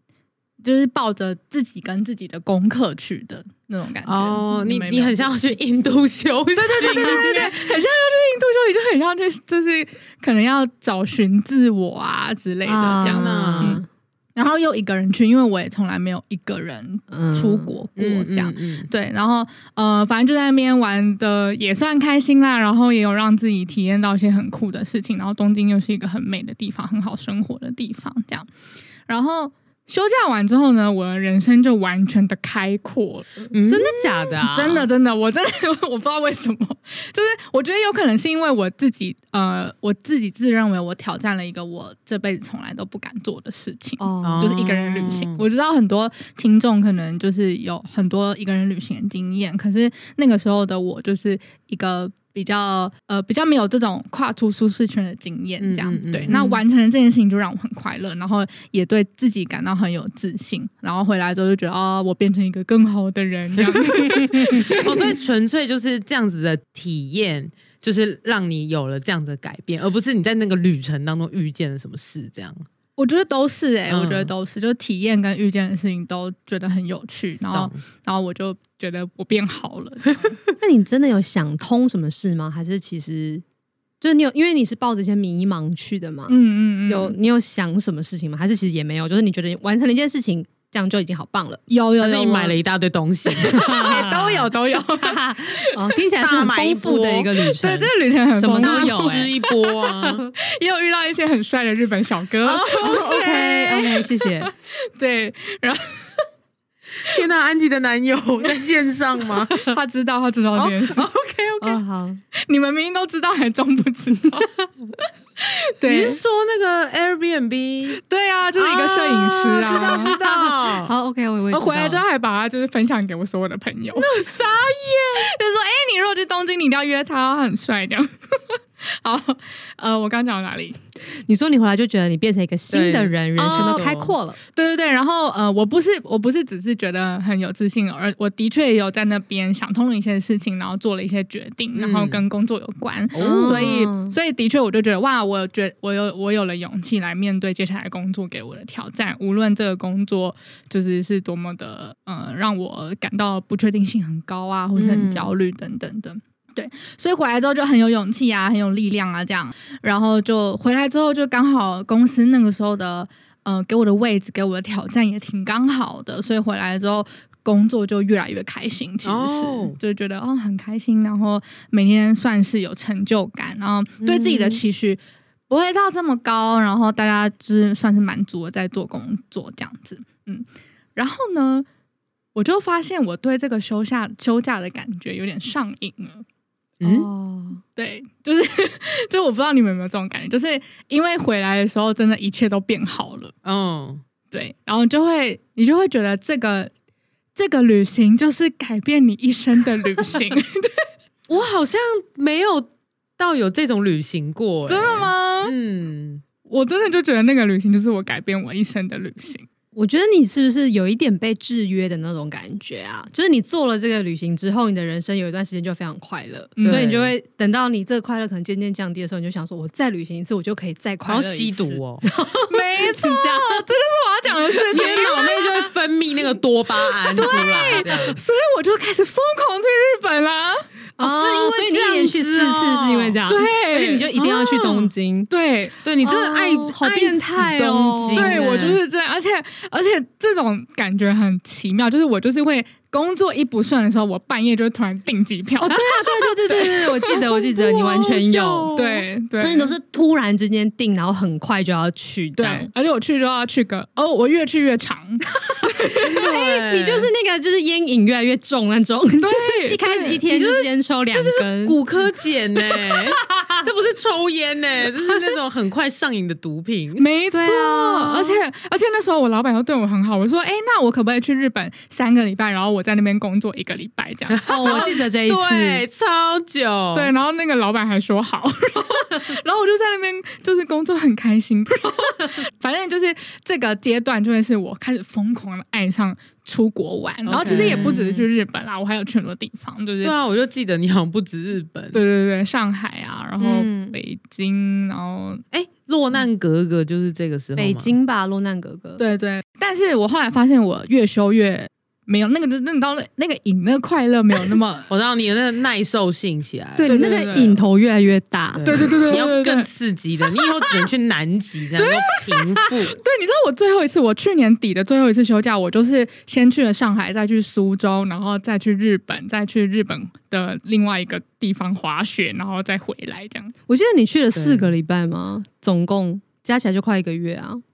就是抱着自己跟自己的功课去的那种感觉。哦，你们有没你有很像要去印度修行，对对对对对很像要去印度修理，就很像去就是可能要找寻自我啊之类的这样。啊嗯然后又一个人去，因为我也从来没有一个人嗯出国过这样。嗯嗯对，然后呃，反正就在那边玩的也算开心啦，然后也有让自己体验到一些很酷的事情。然后东京又是一个很美的地方，很好生活的地方，这样。然后休假完之后呢，我的人生就完全的开阔了。嗯真的假的 啊？真的真的，我真的 我不知道为什么，就是我觉得有可能是因为我自己，呃，我自己自认为我挑战了一个我这辈子从来都不敢做的事情。哦，就是一个人旅行哦，我知道很多听众可能就是有很多一个人旅行的经验，可是那个时候的我就是一个比较呃比较没有这种跨出舒适圈的经验，这样、嗯嗯嗯对。嗯那完成了这件事情就让我很快乐，然后也对自己感到很有自信，然后回来之后就觉得哦，我变成一个更好的人 这样子。哦，所以纯粹就是这样子的体验，就是让你有了这样的改变，而不是你在那个旅程当中遇见了什么事这样。我觉得都是哎、嗯我觉得都是，就体验跟遇见的事情都觉得很有趣，然后懂然后我就觉得我变好 了，那你真的有想通什么事吗？还是其实就是你有，因为你是抱着一些迷茫去的嘛？嗯嗯嗯，有你有想什么事情吗？还是其实也没有？就是你觉得完成了一件事情，这样就已经好棒了有有但是有你买了一一大堆 东西，都有都有，哦，听起来是很丰富的一个旅程 对，这。个旅程很什么丰都富，有哎 吃一波 啊！哦也有遇到一些很帅的日本小哥， OK OK，谢谢。对， 天哪，安吉的男友在线上吗他知道他知道这件事， ？OK 哦，好， 你们明明都知道，还装不知道。你 对是说那个 Airbnb 对啊，就是一个摄影师啊知道啊。知 道。好 OK，我以为我回来之知道后还把他就是分享给我所有的朋友，就傻说：“哎、你如果去东京，你一定要约他，他很帅。”这样， 好，呃，我刚讲到哪里？你说你回来就觉得你变成一个新的人，人生都哦开阔了。对对对，然后呃，我不是我不是只是觉得很有自信，而我的确也有在那边想通了一些事情，然后做了一些决定，然后跟工作有关，哦所以所以的确我就觉得哇，我有觉我有我有了勇气来面对接下来工作给我的挑战，无论这个工作就是是多么的呃让我感到不确定性很高啊，或是很焦虑等等的。对，所以回来之后就很有勇气啊，很有力量啊，这样。然后就回来之后，就刚好公司那个时候的呃给我的位置，给我的挑战也挺刚好的，所以回来之后工作就越来越开心。其实是、哦就觉得哦很开心，然后每天算是有成就感，然后对自己的期许不会到这么高，然后大家就是算是满足的在做工作这样子，嗯，然后呢？我就发现我对这个休假休假的感觉有点上瘾了，嗯，哦，对，就是 就是我不知道你们有没有这种感觉，就是因为回来的时候，真的一切都变好了，嗯，对，然后就会你就会觉得这个这个旅行就是改变你一生的旅 行，我好像没有到有这种旅行过、欸真的？吗？嗯，我真的就觉得那个旅行就是我改变我一生的旅 行，我觉得你是不是有一点被制约的那种感觉啊？就是你做了这个旅行之后，你的人生有一段时间就非常快乐，嗯所以你就会等到你这个快乐可能渐渐降低的时候，你就想说，我再旅行一次，我就可以再快好乐像一次吸毒。 哦，没错，这就是我要讲的事你情。的脑内就会分泌那个多巴胺出来，这样所以我就开始疯狂去日本啦，哦，是所以因为你一年去四这样子哦次是因为这样，对而且你就一定要去东京，对，对你真的爱、哦好爱死变态哦东京对我欸就是这样，而且而且这种感觉很奇妙，就是我就是会工作一不顺的时候，我半夜就会突然订机 票，对对对对对，我记得我记得哦你完全有，哦对对，而且都是突然之间定，然后很快就要去这对样。，而且我去就要去个哦，我越去越 长，对你就是那个，就是烟瘾越来越重那种， 就是一开始一天就是先抽两根，骨科碱 呢、这不是抽烟呢、这是那种很快上瘾的毒品。没啊错，而且而且那时候我老板又对我很好，我说哎，那我可不可以去日本三个礼拜，然后我在那边工作一个礼拜这样？ 哦，我记得这一次，对，超久。对，，然后那个老板还说好， 然后然后我就在那边就是工作很开心， 然后反正就是这个阶段就会是我开始疯狂的爱上出国玩，然后其实也不只是去日本啦，我还有去很多地方，就是对啊，我就记得你好像不止日本。对，对对，上海啊，然后嗯北京，然后哎、落难格格就是这个时候吗。，北京吧，落难哥哥，对对，但是我后来发现我越修越没有那个，那你到那那个瘾，那个快乐没有那么我让你的那个耐受性起来。对对你对那个对瘾头越来越大，对对对对对对对，你要更对刺激的，你以后只能去南 极才能够平复。对，你知道我最后一次，我去年底的最后一次休假，我就是先去了上海，再去苏州，然后再去日本，再去日本的另外一个地方滑雪，然后再回来，这样我记得你去了四个礼拜吗？总共加起来就快一个月啊！